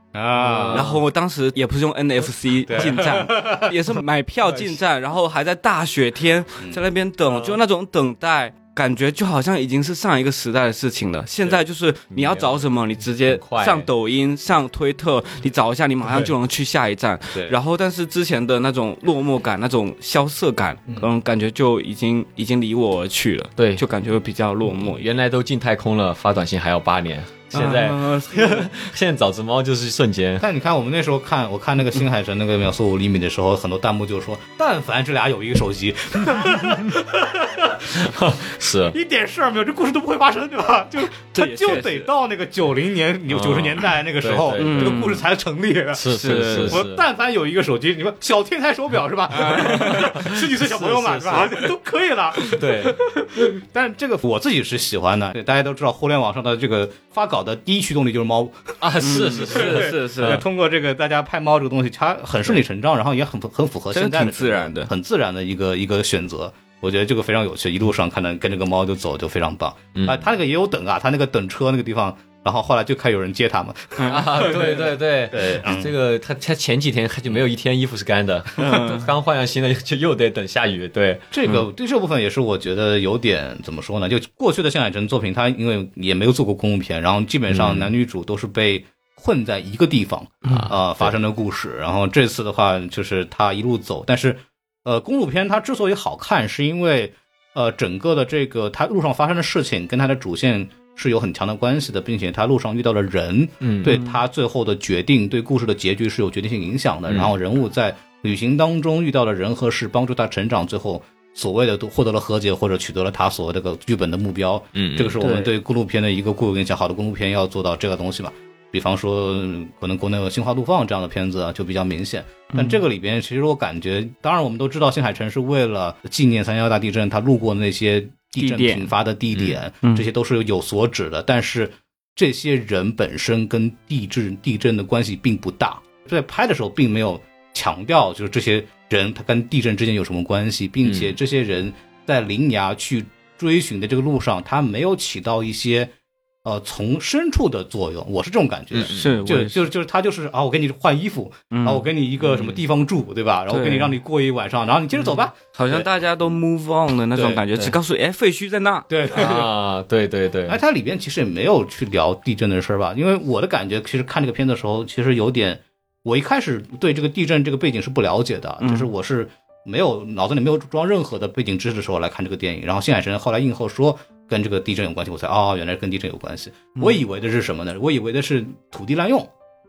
啊，然后我当时也不是 用 NFC 进站，也是买票进站，然后还在大雪天嗯在那边等，就那种等待。感觉就好像已经是上一个时代的事情了。现在就是你要找什么，你直接快上抖音、上推特，你找一下，你马上就能去下一站。对然后，但是之前的那种落寞感、那种萧瑟感，嗯，感觉就已经已经离我而去了。对嗯就感觉会比较落寞。原来都进太空了，发短信还要八年，现 在、 现在找只猫就是瞬间，但你看，我们那时候看，我看那个《新海诚》那个秒速五厘米的时候，很多弹幕就说：“但凡这俩有一个手机，是一点事儿没有，这故事都不会发生，对吧？就这他也就确得实到那个九零年、九九十年代那个时候，对对这个故事才成立。是是是我是，但凡有一个手机，你说小天才手表是吧？ 十几岁小朋友嘛是是吧？都可以了。对，但是这个我自己是喜欢的，对大家都知道，互联网上的这个发稿的第一驱动力就是猫，啊，是是是是，是对是，通过这个大家拍猫这个东西，它很顺理成章，然后也很很符合真现的在挺的自然的。很自然的一个一个选择。我觉得这个非常有趣，一路上看到跟着个猫就走，就非常棒。嗯啊，他那个也有等啊，他那个等车那个地方，然后后来就看有人接他嘛。啊，对对对对嗯这个他他前几天他就没有一天衣服是干的，刚换上新的就又得等下雨，对，这个对这部分也是我觉得有点怎么说呢？就过去的向海诚作品，他因为也没有做过公共片，然后基本上男女主都是被困在一个地方啊、呃发生的故事。然后这次的话，就是他一路走，但是呃，公路片它之所以好看，是因为呃整个的这个它路上发生的事情跟它的主线。是有很强的关系的，并且他路上遇到的人，嗯对他最后的决定、对故事的结局是有决定性影响的。嗯然后人物在旅行当中遇到的人和事，帮助他成长，最后所谓的都获得了和解，或者取得了他所谓的这个剧本的目标。嗯这个是我们对对公路片的一个固有印象。好的公路片要做到这个东西嘛，比方说嗯可能国内有《心花怒放》这样的片子啊，就比较明显。但这个里边，其实我感觉，当然我们都知道，新海诚是为了纪念三幺大地震，他路过的那些地震地点频发的地点，嗯嗯这些都是有所指的。但是这些人本身跟地震地震的关系并不大，在拍的时候并没有强调，就是这些人他跟地震之间有什么关系，并且嗯这些人在林芽去追寻的这个路上，他没有起到一些呃从深处的作用，我是这种感觉。嗯是，我就也是就是就是他就是啊，我给你换衣服，嗯然后我给你一个什么地方住，对吧？然后我给你对嗯让你过一晚上，然后你接着走吧。好像大家都 move on 的那种感觉，对只告诉你哎废墟在那， 对，啊，对对对哎，，它里边其实也没有去聊地震的事儿吧？因为我的感觉，其实看这个片子的时候，其实有点，我一开始对这个地震这个背景是不了解的，就是我是没有脑子里没有装任何的背景知识的时候来看这个电影。然后新海诚后来映后说跟这个地震有关系，我才哦，原来跟地震有关系。我以为的是什么呢？我以为的是土地滥用，